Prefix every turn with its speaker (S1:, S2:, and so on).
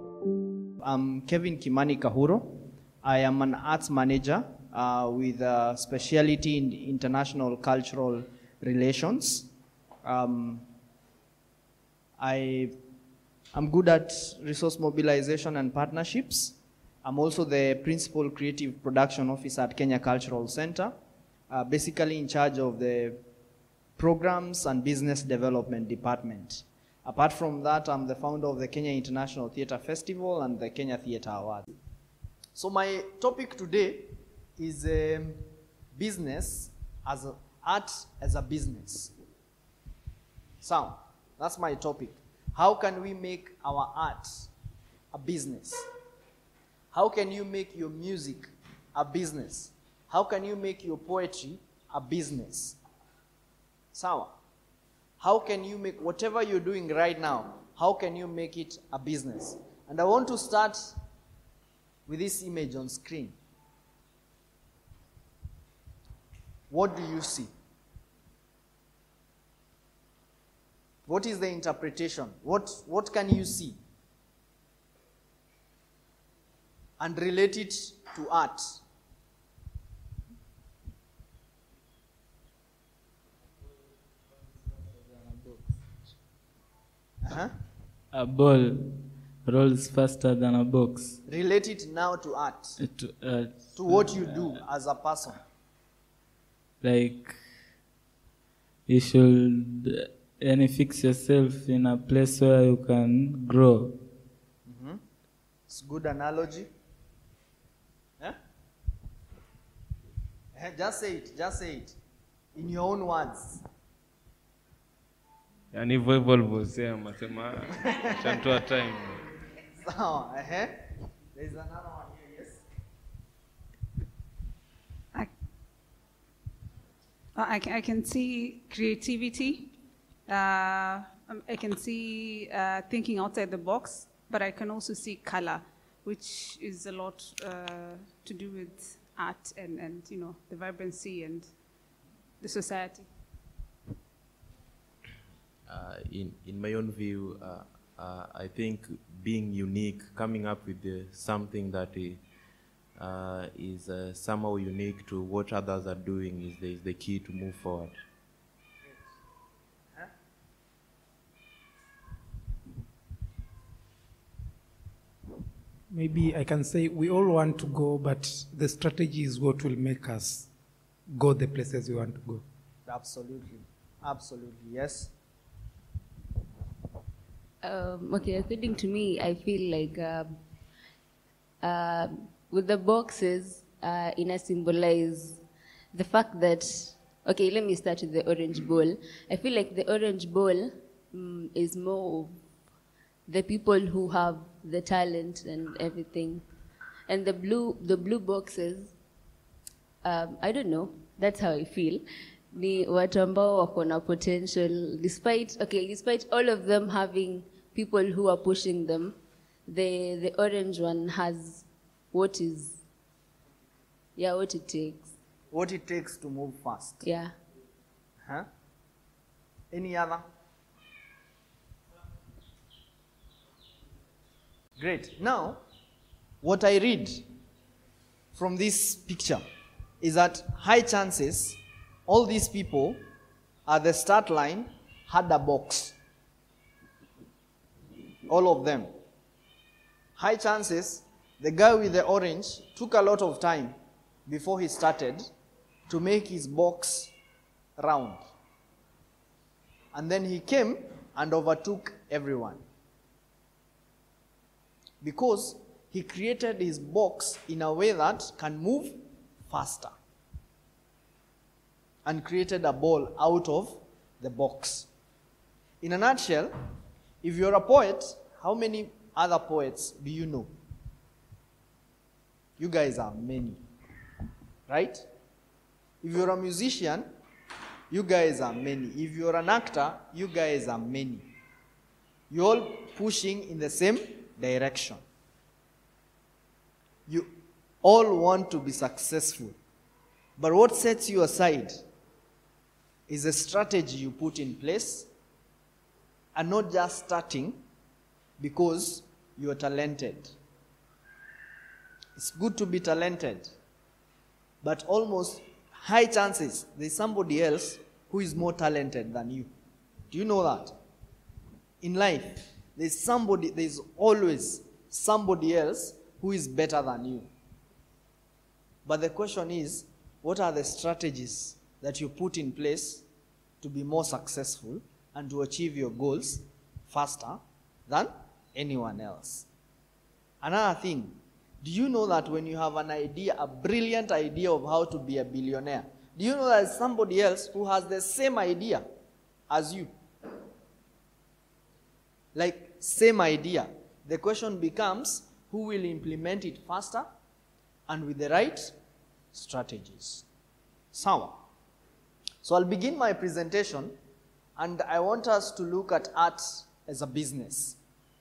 S1: I'm Kevin Kimani Kahuro. I am an arts manager uh, with a specialty in international cultural relations. Um, I am good at resource mobilization and partnerships. I'm also the principal creative production officer at Kenya Cultural Center, uh, basically in charge of the programs and business development department. Apart from that, I'm the founder of the Kenya International Theatre Festival and the Kenya Theatre Awards. So my topic today is um, business as a, art as a business. So that's my topic. How can we make our art a business? How can you make your music a business? How can you make your poetry a business? Sawa. How can you make whatever you're doing right now? How can you make it a business? And I want to start with this image on screen. What do you see? What is the interpretation? What, what can you see? And relate it to art. Uh-huh.
S2: A ball rolls faster than a box.
S1: Relate it now to art,
S2: It, uh,
S1: to what you do as a person.
S2: like you should any fix yourself in a place where you can grow.
S1: It's good analogy. Eh, Just say it, just say it. In your own words.
S3: Yani hivyo hivyo alivyosema sema shantoa time
S1: Sawa, eh? There is another one here, yes.
S4: I, I, can, I can see creativity. Uh, um, I can see uh, thinking outside the box, but I can also see color, which is a lot uh, to do with art and, and you know the vibrancy and the society.
S5: Uh, in in my own view, uh, uh, I think being unique, coming up with the, something that i- uh, is uh, somehow unique to what others are doing is the, is the key to move forward.
S6: Maybe I can say we all want to go, but the strategy is what will make us go the places we want to go.
S1: Absolutely. Absolutely, yes.
S7: Um, okay, according to me, I feel like um, uh, with the boxes, uh, in a symbolize the fact that, okay, let me start with the orange ball. I feel like the orange ball mm, is more the people who have the talent and everything. And the blue, the blue boxes, um, I don't know. That's how I feel. Ni watu ambao wako na potential despite okay, despite all of them having people who are pushing them, the the orange one has what is yeah, what it takes.
S1: What it takes to move fast.
S7: Yeah.
S1: Huh? Any other? Great. Now, what I read from this picture is that high chances all these people at the start line had a box. All of them. High chances the guy with the orange took a lot of time before he started to make his box round. And then he came and overtook everyone. Because he created his box in a way that can move faster. And created a ball out of the box. In a nutshell, if you're a poet, how many other poets do you know? You guys are many. Right? If you're a musician, you guys are many. If you're an actor, you guys are many. You're all pushing in the same direction. You all want to be successful. But what sets you aside is a strategy you put in place and not just starting because you are talented. It's good to be talented, but almost high chances there's somebody else who is more talented than you. Do you know that? In life, there's somebody, there's always somebody else who is better than you. But the question is, what are the strategies that you put in place to be more successful and to achieve your goals faster than anyone else? Another thing, do you know that when you have an idea, a brilliant idea of how to be a billionaire, do you know that somebody else who has the same idea as you? Like, same idea. The question becomes who will implement it faster and with the right strategies. Sawa. So I'll begin my presentation and I want us to look at art as a business.